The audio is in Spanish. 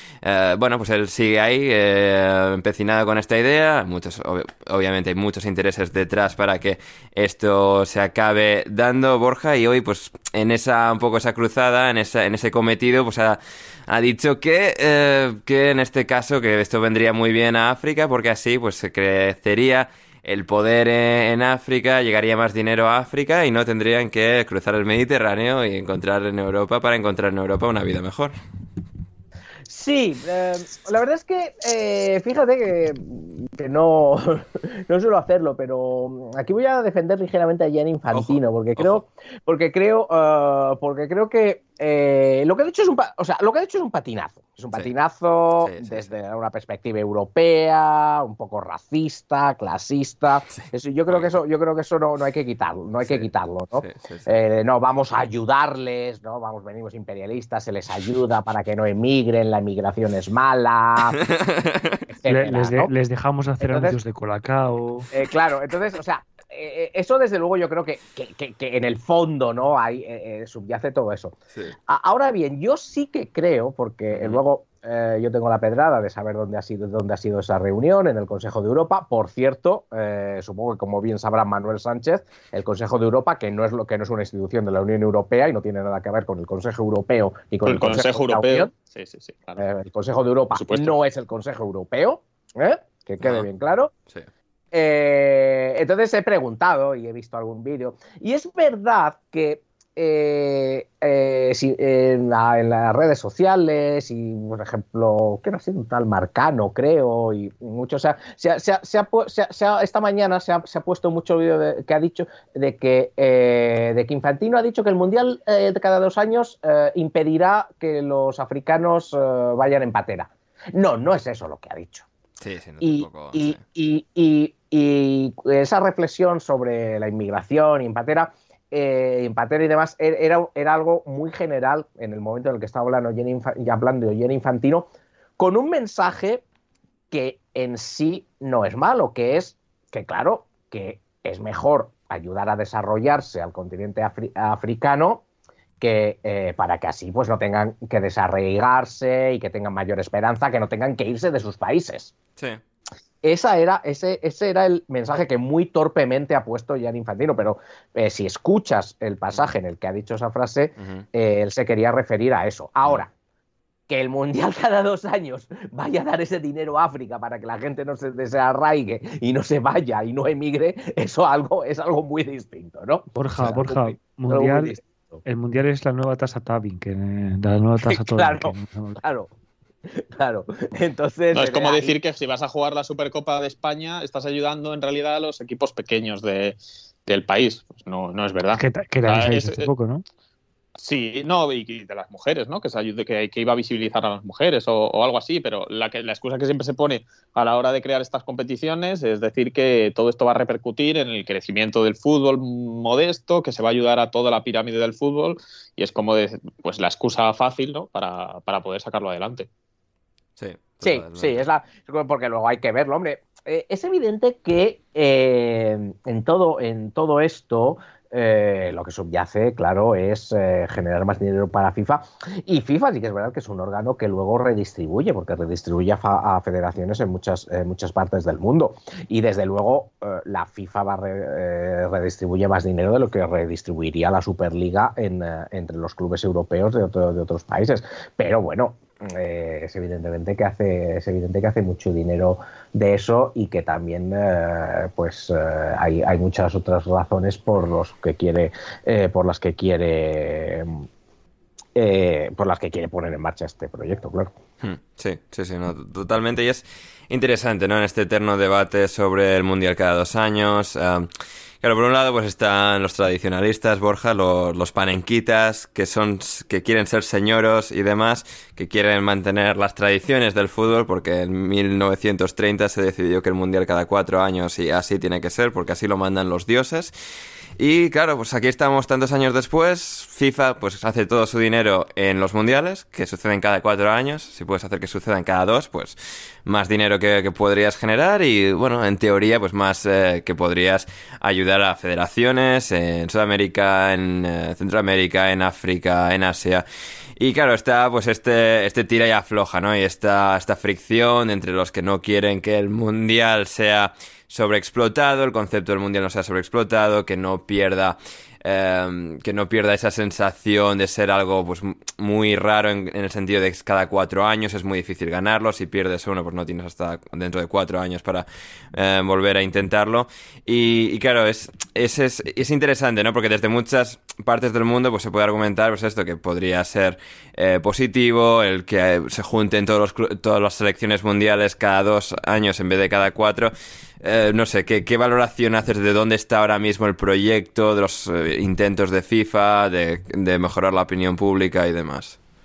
Eh, bueno, pues él sigue ahí, eh, empecinado con esta idea. Muchos, ob- obviamente hay muchos intereses detrás para que esto se acabe dando, Borja, y hoy, pues, en esa, un poco esa cruzada, en, esa, en ese cometido, pues ha, ha dicho que, eh, que en este caso, que esto vendría muy bien a África, porque así, pues, se crecería el poder eh, en África, llegaría más dinero a África y no tendrían que cruzar el Mediterráneo y encontrar en Europa para encontrar en Europa una vida mejor. Sí, eh, la verdad es que eh, fíjate que, que no, no suelo hacerlo, pero aquí voy a defender ligeramente a Jan Infantino, Ojo, porque creo, ojo. porque creo, eh, porque creo que eh, lo que ha hecho es un, o sea, lo que ha hecho es un patinazo, es un patinazo Sí, sí, desde una perspectiva europea, un poco racista, clasista. Eso- yo creo que eso, yo creo que eso no, no hay que quitarlo, no hay que quitarlo, ¿no? Sí, sí, sí. Eh, no, vamos a ayudarles, ¿no? Vamos, venimos imperialistas, se les ayuda para que no emigren, la emigración es mala, etcétera, les, de- ¿no? les dejamos hacer Entonces- anuncios de Colacao. Eh, claro, entonces, o sea, eh, eso desde luego yo creo que, que, que, en el fondo no hay eh, subyace todo eso. Sí. Ahora bien, yo sí que creo, porque luego eh, yo tengo la pedrada de saber dónde ha sido dónde ha sido esa reunión en el Consejo de Europa. Por cierto, eh, supongo que como bien sabrá Manuel Sánchez, el Consejo de Europa, que no es lo que no es una institución de la Unión Europea y no tiene nada que ver con el Consejo Europeo ni con el, Consejo, Europeo. Sí, sí, sí, eh, el Consejo de Europa no es el Consejo Europeo, que quede bien claro. Entonces he preguntado y he visto algún vídeo. Y es verdad que eh, eh, en, las redes sociales y, por ejemplo, que no sé, un tal Marcano, creo, y, mucho, o sea, esta mañana se ha, puesto mucho vídeo que ha dicho de que, eh, de que Infantino ha dicho que el Mundial de cada dos años impedirá que los africanos vayan en patera. No, no es eso lo que ha dicho. Sí, sí, y, y, y, y, esa reflexión sobre la inmigración y en patera eh, empatera y demás, er, era, era, algo muy general en el momento en el que estaba hablando Jenny, hablando de Jenny Infantino, con un mensaje que en sí no es malo, que es que, claro, que es mejor ayudar a desarrollarse al continente africano que eh, para que así pues no tengan que desarraigarse y que tengan mayor esperanza, que no tengan que irse de sus países. Sí. Esa era, ese, ese era el mensaje que muy torpemente ha puesto Jan Infantino, pero eh, si escuchas el pasaje en el que ha dicho esa frase, eh, él se quería referir a eso. Ahora, que el Mundial cada dos años vaya a dar ese dinero a África para que la gente no se desarraigue y no se vaya y no emigre, eso algo, es algo muy distinto, ¿no? Borja, Borja, mundial, el Mundial es la nueva tasa Tabin, que la nueva tasa Claro, claro. Claro, entonces. No, es como decir que si vas a jugar la Supercopa de España, estás ayudando en realidad a los equipos pequeños de, del país. Pues no, no es verdad. Que, que hace poco, ¿no? Sí, no, y, de las mujeres, ¿no? Que, se ayude, que, que, iba a visibilizar a las mujeres o, algo así, pero la, que, la excusa que siempre se pone a la hora de crear estas competiciones es decir que todo esto va a repercutir en el crecimiento del fútbol modesto, que se va a ayudar a toda la pirámide del fútbol y es como de, pues la excusa fácil, ¿no? Para, para poder sacarlo adelante. Sí, sí, es la. Porque luego hay que verlo, hombre. Eh, es evidente que eh, en, todo, en todo esto. Eh, lo que subyace, claro, es generar más dinero para FIFA. Y FIFA sí que es verdad que es un órgano que luego redistribuye, porque redistribuye a, federaciones en muchas, muchas partes del mundo. Y desde luego la FIFA va redistribuye más dinero de lo que redistribuiría la Superliga entre los clubes europeos de, de otros países. Pero bueno, eh, es evidentemente que hace es evidente que hace mucho dinero de eso y que también eh, pues eh, hay, hay, muchas otras razones por los que quiere por las que quiere por las que quiere poner en marcha este proyecto claro. Hmm, sí sí sí totalmente. Y es interesante no en este eterno debate sobre el mundial cada dos años Claro, por un lado pues están los tradicionalistas, Borja, los, panenquitas, que son, que quieren ser señoros y demás, que quieren mantener las tradiciones del fútbol, porque en 1930 se decidió que el mundial cada cuatro años y así tiene que ser, porque así lo mandan los dioses. Y claro, pues aquí estamos tantos años después. FIFA pues hace todo su dinero en los mundiales, que suceden cada cuatro años. Si puedes hacer que sucedan cada dos, pues más dinero que, podrías generar y bueno, en teoría pues más eh, que podrías ayudar a federaciones en Sudamérica, en eh, Centroamérica, en África, en Asia. Y claro, está pues este, este tira y afloja, ¿no? Y esta, esta fricción entre los que no quieren que el mundial sea sobreexplotado, el concepto del mundial no sea sobreexplotado, que no pierda Em, que no pierda esa sensación de ser algo pues muy raro en, el sentido de que cada cuatro años es muy difícil ganarlo, si pierdes uno pues no tienes hasta dentro de cuatro años para em, volver a intentarlo. Y, claro, es, es, es, interesante, ¿no? Porque desde muchas partes del mundo pues se puede argumentar pues esto que podría ser eh, positivo, el que se junten todos los, todas las selecciones mundiales cada dos años en vez de cada cuatro eh, no sé, ¿qué, valoración haces de dónde está ahora mismo el proyecto, de los eh, intentos de FIFA, de, mejorar la opinión pública y demás?